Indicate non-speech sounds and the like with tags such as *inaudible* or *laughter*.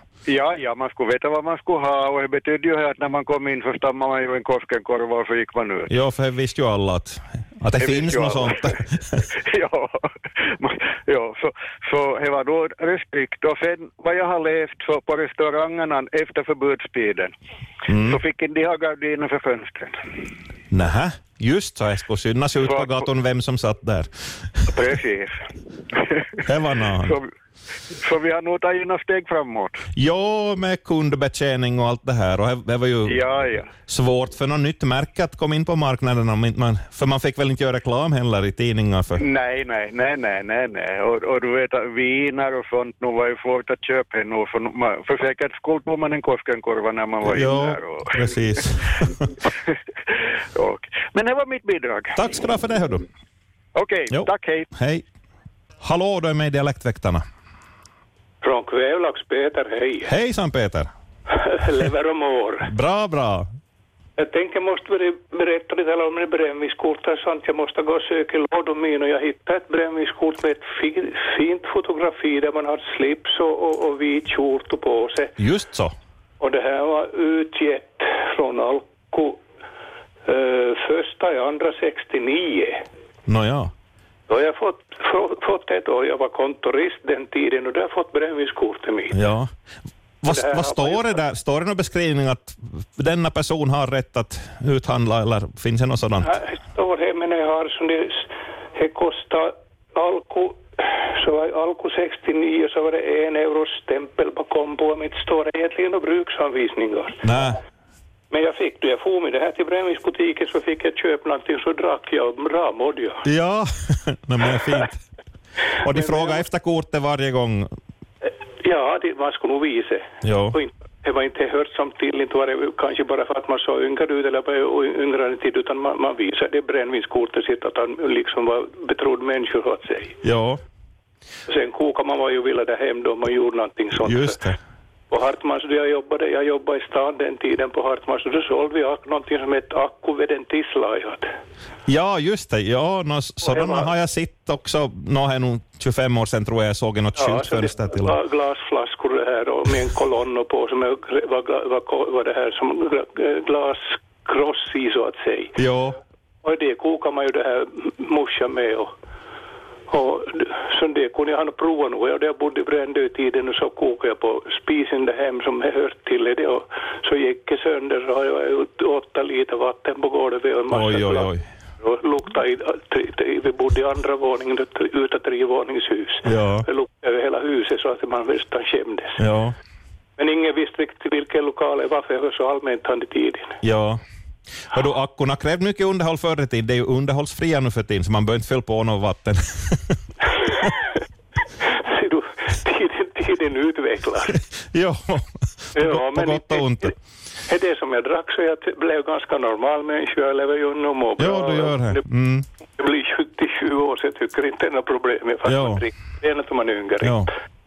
Ja, ja, man skulle veta vad man skulle ha och det betydde ju att när man kom in så stammade man ju en Koskenkorva och så gick man ut. Ja, för det visste ju alla att, att det, Det finns visste ju något alla. sånt. *laughs* ja, Man- ja så, så det var då restrikt. Och sen vad jag har läst så på restaurangerna efter förbudstiden Mm. så fick inte de ha gardiner för fönstren. Nähä, just så. Det skulle synas ut på Så- gatan vem som satt där. *laughs* Precis. Det var någon. så, så vi har nog tagit några steg framåt. Ja, med kundbetjäning och allt det här. Och det- det var ju Ja, ja. svårt för något nytt märke att komma in på marknaden. Om inte man, för man fick väl inte göra reklam heller i tidningar för... Nej, nej, nej, nej, nej, nej. Och, och du vet, att viner och sånt, nu var ju svårt att köpa nu. För, man- för säkerhets skull tog man en Koskenkorva när man var inne Ja, där. Och, *laughs* precis. och, men det var mitt bidrag. Tack ska du ha för det, hördu. Okej, Jo. tack, hej. Hej. Hallå, du är med i Dialektväktarna. Från Kvävlax, Peter, hej. Hejsan Peter! *laughs* Lever och mår. Bra, bra. Jag tänker måste ber- berätta lite om det brännvinskort och sånt. Jag måste gå och söka i lådor min och jag hittade ett brännvinskort med ett fi- fint fotografi där man har slips och, och, och vit skjorta på sig. Just så. Och det här var utgett från Alko eh, första i andra 69. Nåja. Då har jag fått, få, fått ett år, jag var kontorist den tiden och då har jag fått brännvinskortet mitt. Ja. Vad, Det här har vad står man det gjort. där? Står det någon beskrivning att denna person har rätt att uthandla eller finns det något sådant? Jag står här men jag har som det, det kostar alko, så var alko 69 så var det en euros stämpel bakom på mitt står egentligen och bruksanvisningar. Nej. Men jag fick det, jag for med det här till brännvinsbutiken så fick jag köpa någonting så drack jag och bra mådde jag. Ja, *laughs* Nej, men det är fint. Och de frågar efter kortet varje gång. Ja, det, man skulle nog visa. Ja. Och inte- Det var inte hörsamt till, inte var det kanske bara för att man såg yngre ut eller var yngre än tid utan man, man visade det brännvinskortet sitt att han liksom var betrodd människor åt sig. Ja, Sen kokade man vad ju ville där hem då man gjorde någonting sånt. just det. På Hartmans, då jag jobbade, jag jobbade i stan den tiden på Hartmans, och då sålde vi ak- någonting som hette akkuvedentisslajat. Ja, just det. Ja, nå, sådana var- har jag sett också. Nå, det är nog 25 år sedan tror jag jag såg i något skyltfönster till. var glasflaskor det här och med en kolonn och på som är- var, gla- var, ko- var det här som gla- eh, glaskross i så att säga. Ja, Och det kokade man ju det här morsan med och, och d- så det kunde jag ha provat nog. Jag där bodde i Brändö-tiden och så kokade jag på spisen där hem som jag hört till det och så gick det sönder så har jag ut åtta liter vatten på golvet och en massa oj, oj, glass. oj. Och luktade i, tri- tri- vi bodde i andra våningen ut- utav trevåningshus. Ja. Det luktade över hela huset så att man nästan skämdes. Ja, Men ingen visste riktigt vilken lokal det var för jag var så allmänt han i tiden. ja. Hördu, akkorna krävde mycket underhåll förr i tiden. Det är ju underhållsfria nu för tiden, *laughs* så man behöver inte fylla på något vatten. *laughs* Ser du, tiden, den utvecklar. Jo, Ja, på men gott och ont. inte- Det är det som jag drack så jag blev ganska normal människa. Jag lever ju nu och mår Jo, bra. du gör det. Mm. Det blir 77 år så jag tycker inte det är något problem. Fast Ja. man dricker det är när man är yngre. Ja.